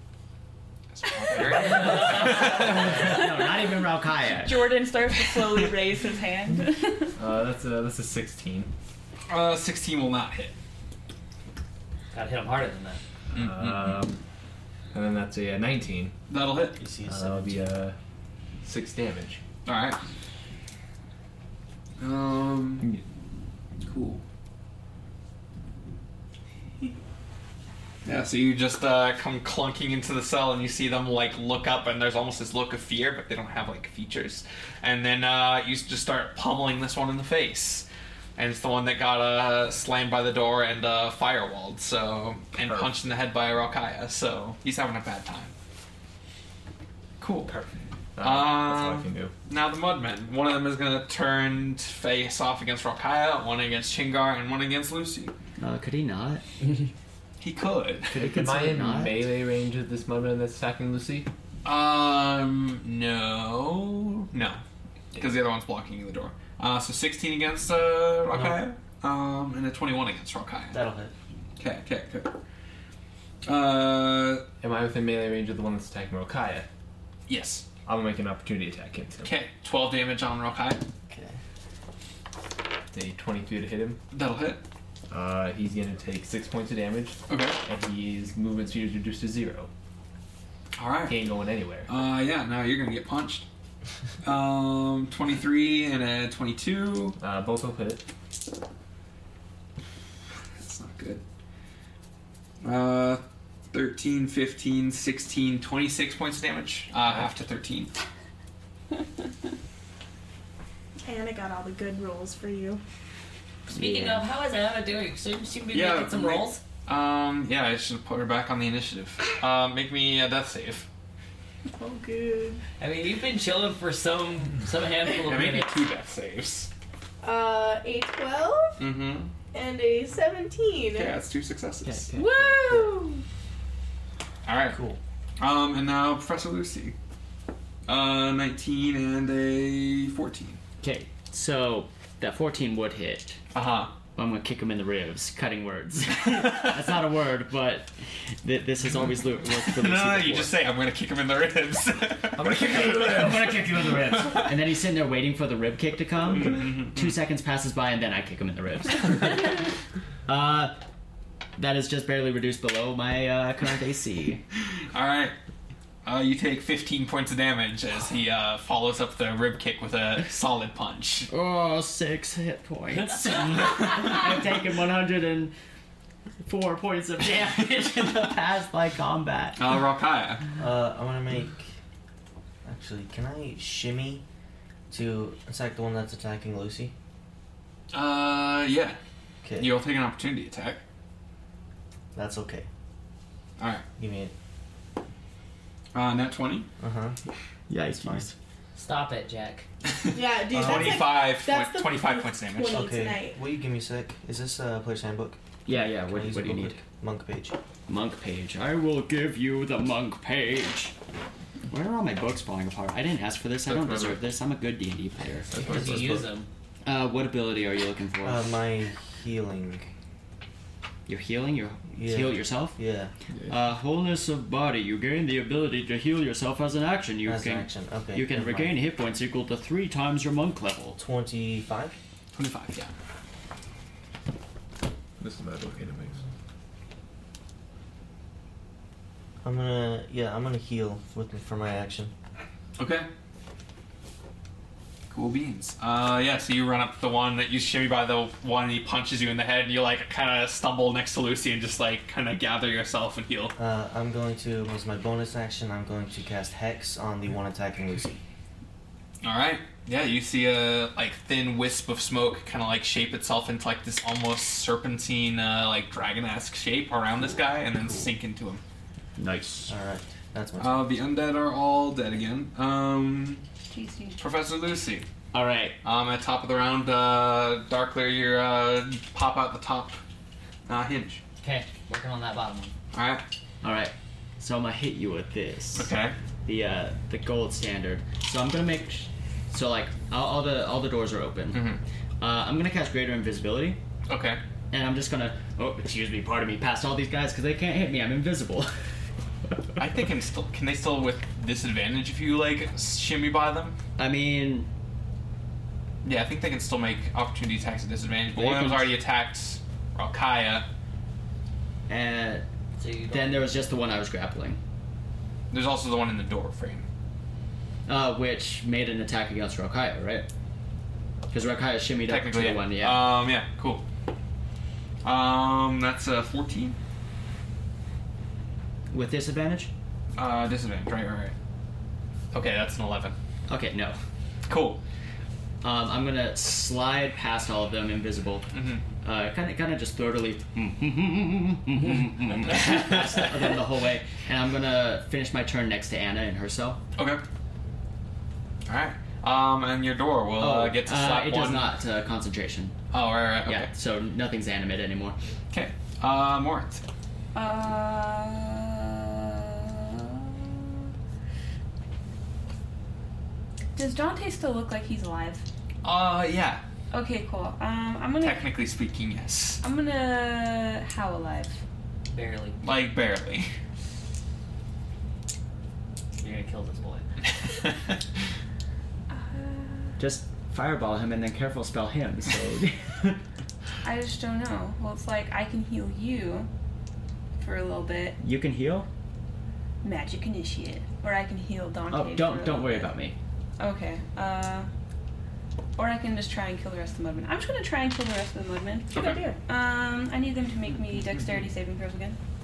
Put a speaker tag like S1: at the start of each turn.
S1: As a barbarian?
S2: no, not even Raukaya.
S3: Jordan starts to slowly raise his hand.
S4: Uh, that's a that's a 16.
S1: uh, 16 will not hit.
S5: Gotta hit him harder than that.
S4: Um, and then that's a, uh 19.
S1: That'll hit.
S6: You see a
S4: Uh, that'll be
S6: 17.
S4: uh, six damage.
S1: All right. Um. Cool. Yeah, so you just uh, come clunking into the cell, and you see them like look up, and there's almost this look of fear, but they don't have like features. And then uh, you just start pummeling this one in the face, and it's the one that got uh, slammed by the door and uh, firewalled, so and
S4: Perfect.
S1: punched in the head by Rokaya. So he's having a bad time. Cool.
S4: Perfect. Uh, that's all I
S1: Um,
S4: can do.
S1: now the Mudmen. One of them is going to turn face off against Rokaya, one against Shingar, and one against Lucy.
S2: Uh, could he not?
S1: He could.
S2: Could he
S4: Am I
S2: consider
S4: in
S2: not?
S4: melee range of this mudman that's attacking Lucy?
S1: Um, no, no, because the other one's blocking the door. Uh, so sixteen against uh, Rokaya, um, and a twenty-one against Rokaya.
S6: That'll hit.
S1: Okay, okay, okay. Uh,
S4: Am I within melee range of the one that's attacking Rokaya?
S1: Yes.
S4: I'm gonna make an opportunity attack against him.
S1: Okay, 12 damage on Rokai.
S6: Okay.
S4: It's a 22 to hit him.
S1: That'll hit.
S4: Uh, he's gonna take six points of damage.
S1: Okay.
S4: And his movement speed is reduced to zero.
S1: Alright.
S4: He ain't going anywhere.
S1: Uh, yeah, no, you're gonna get punched. Um, 23 and a 22.
S4: Uh, both will hit.
S1: That's not good. Uh, 13, 15, 16, 26 points of damage. Uh, half to 13.
S7: And I got all the good rolls for you.
S5: Speaking
S1: Yeah.
S5: of, how is Anna doing? Should she be
S1: Yeah,
S5: making some
S1: make-
S5: rolls?
S1: Um, yeah, I should put her back on the initiative. Uh, make me a death save.
S7: Oh, good.
S5: I mean, you've been chilling for some some handful
S1: Yeah,
S5: of
S1: make me
S5: minutes.
S1: two death saves.
S7: Uh, a 12
S1: Mm-hmm.
S7: and a 17.
S1: Yeah, that's two successes.
S7: Woo!
S1: All right. Cool. Um, and now Professor Lucy. Uh, 19 and a 14.
S2: Okay, so that 14 would hit.
S1: Uh huh.
S2: I'm gonna kick him in the ribs. Cutting words. That's not a word, but th- this has always lo- worked for Lucy.
S1: No, no, you
S2: before.
S1: just say, I'm gonna kick him in the ribs. I'm
S2: gonna kick you in the ribs. I'm gonna kick you in the ribs. And then he's sitting there waiting for the rib kick to
S1: Mm-hmm.
S2: come. Two seconds passes by, and then I kick him in the ribs. uh, that is just barely reduced below my uh, current AC.
S1: All right. Uh, you take 15 points of damage as he uh, follows up the rib kick with a solid punch.
S2: Oh, six hit points. I've taken
S1: Uh,
S2: 104 points of damage in the past by combat.
S1: Uh, Rokaya.
S6: Uh, I want to make. Actually, can I shimmy to attack the one that's attacking Lucy?
S1: Uh, yeah.
S6: Okay.
S1: You'll take an opportunity attack.
S6: That's okay.
S1: All right.
S6: Give me it.
S1: Uh, net 20.
S6: Uh huh.
S2: Yeah, it's fine.
S5: Stop it, Jack.
S7: Yeah, dude. that's like-
S1: 25,
S7: that's the
S1: 25 points of damage.
S7: 20
S6: Okay.
S7: tonight.
S6: Will you give me a sec? Is this a uh, player's handbook?
S2: Yeah, yeah.
S6: Can I
S2: What,
S6: use
S2: what do you
S6: monk-
S2: need?
S6: Monk page.
S4: Oh.
S2: Monk page. I will give you the monk page. Where are all my books falling apart? I didn't ask for this. I don't
S1: That's
S2: deserve this. I'm a good D and D player.
S5: Because you use them.
S2: Uh, what ability are you looking for?
S6: Uh, my healing.
S2: Your healing. Your
S6: Yeah.
S2: heal yourself.
S6: Yeah.
S2: Uh, wholeness of body. You gain the ability to heal yourself as an action. You
S6: As an
S2: can
S6: action. Okay.
S2: you can
S6: never mind.
S2: regain hit points equal to three times your monk level.
S6: 25?
S1: 25, yeah.
S4: This is my book, anyways.
S6: I'm gonna. Yeah, I'm gonna heal with for my action.
S1: Okay. Cool beans. Uh, yeah, so you run up to the one that you shimmy by the one and he punches you in the head and you like kind of stumble next to Lucy and just like kind of gather yourself and heal.
S6: Uh, I'm going to. As my bonus action, I'm going to cast Hex on the one attacking Lucy.
S1: All right. Yeah, you see a like thin wisp of smoke kind of like shape itself into like this almost serpentine uh, like dragon-esque shape around this guy and then sink into him.
S8: Nice.
S6: Alright, that's my.
S1: Uh, the undead are all dead again. Um,
S3: GG.
S1: Professor Lucy.
S2: All right.
S1: Um, at top of the round, uh, Darkler, you uh, pop out the top uh, hinge.
S5: Okay, working on that bottom one.
S1: All right.
S2: All right. So I'm gonna hit you with this.
S1: Okay.
S2: the uh, the gold standard. So I'm gonna make so like all, all the all the doors are open.
S6: Mm-hmm.
S2: Uh, I'm gonna cast greater invisibility,
S1: Okay.
S2: and I'm just gonna oh excuse me, pardon me, past all these guys because they can't hit me. I'm invisible.
S1: I think I'm still. Can they still with disadvantage if you like shimmy by them?
S2: I mean,
S1: Yeah, I think they can still make opportunity attacks at disadvantage. But
S2: They
S1: one of them's
S2: can-
S1: already attacked Rokaya.
S2: and
S5: So you don't-
S2: then there was just the one I was grappling,
S1: There's also the one in the door frame.
S2: uh, which made an attack against Rokaya, right? Because Rokaya shimmied up to
S1: Technically,
S2: the
S1: yeah.
S2: one, yeah.
S1: Um, yeah, cool. Um, that's a 14.
S2: with disadvantage.
S1: Uh, disadvantage. Right, right, right. Okay, that's an 11.
S2: Okay, no.
S1: Cool.
S2: Um, I'm gonna slide past all of them, invisible.
S1: Mhm.
S2: Uh, kind of, kind of just throatily, past them the whole way. And I'm gonna finish my turn next to Anna in her cell.
S1: Okay. All right. Um, and your door will uh, get to slap
S2: Oh, it
S1: one.
S2: does not uh, concentration.
S1: Oh, right, right. Okay.
S2: Yeah, so nothing's animate anymore.
S1: Okay. Uh, Moritz.
S3: Uh, does Dante still look like he's alive?
S1: Uh, yeah.
S3: Okay, cool. Um, I'm gonna
S1: Technically speaking, yes.
S3: I'm gonna how alive?
S5: barely.
S1: Like, barely.
S5: You're gonna kill this boy.
S3: Uh,
S2: Just fireball him and then careful spell him. So
S3: I just don't know. Well, it's like I can heal you for a little bit,
S2: you can heal.
S3: magic initiate, or I can heal Dante.
S2: Oh,
S3: for a
S2: don't don't
S3: little
S2: worry
S3: bit.
S2: about me.
S3: Okay. Uh, or I can just try and kill the rest of the mudmen. I'm just gonna try and kill the rest of the mudmen.
S7: Good idea.
S3: Um, I need them to make me dexterity saving throws again.